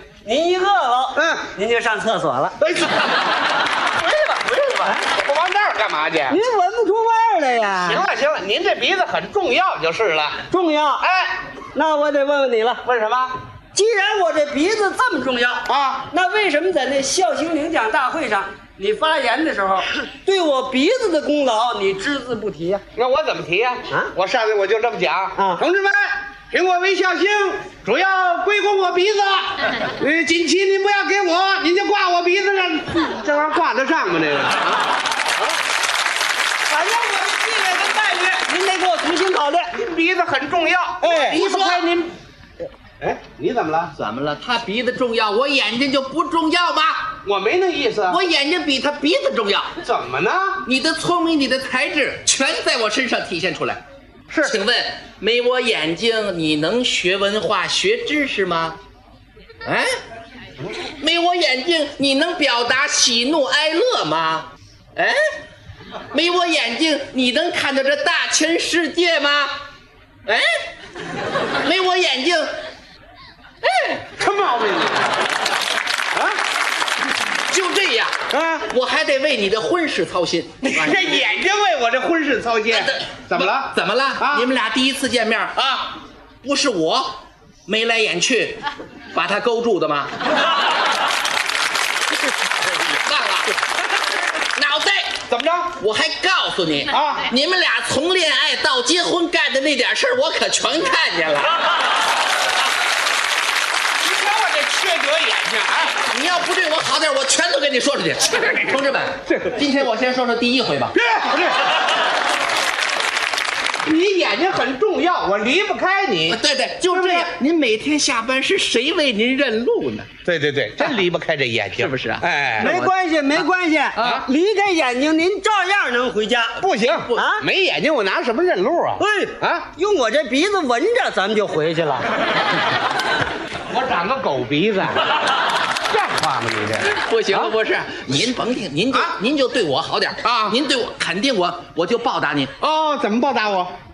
您一饿了，嗯您就上厕所了，哎，不是吧，不是吧，我往那儿干嘛去？您闻不出味儿来行呀？了行了，您这鼻子很重要就是了。重要，哎，那我得问问你了，问什么？既然我这鼻子这么重要啊，那为什么在那孝兴领奖大会上，你发言的时 候，对我鼻子的功劳你只字不提呀、那我怎么提呀、啊？我上去我就这么讲啊同志们，评我为孝星，主要归功我鼻 子。呃，锦旗您不要给我，您就挂我鼻子上，啊这玩意儿挂得上吗？这个反正我的地位跟待遇，您得给我重新考虑。鼻子很重要。哎，离不开您。哎，你怎么了？怎么了？他鼻子重要，我眼睛就不重要吗？我没那意思。啊我眼睛比他鼻子重要。怎么呢？你的聪明，你的才智，全在我身上体现出来。是请问没我眼睛，你能学文化、学知识吗？哎，没我眼睛，你能表达喜怒哀乐吗？哎，没我眼睛，你能看到这大千世界吗？哎，没我眼睛，哎什么毛病啊你？就这样，啊，我还得为你的婚事操心。这眼睛为我这婚事操心。呃怎么了？哎怎么了？啊你们俩第一次见面啊，不是我眉来眼去把他勾住的 吗？忘了，脑袋，怎么着？我还告诉你啊你们俩从恋爱到结婚干的那点事儿，我可全看见了。你瞧我这缺德眼睛啊！你哎要不对我好点，我全都跟你说出去。同志们，今天我先说说第一回吧。你眼睛很重要，我离不开你。对对，就这样。您每天下班是谁为您认路呢？对对对，真离不开这眼睛，是不是啊哎，没关系，没关系啊，离开眼睛您照样能回家。不行啊没眼睛我拿什么认路啊？哎啊，用我这鼻子闻着，咱们就回去了。我长个狗 鼻子，像话吗你这？不行，不是，您甭听，您就啊您就对我好点啊您对我肯定我，我就报答您。哦，怎么报答我？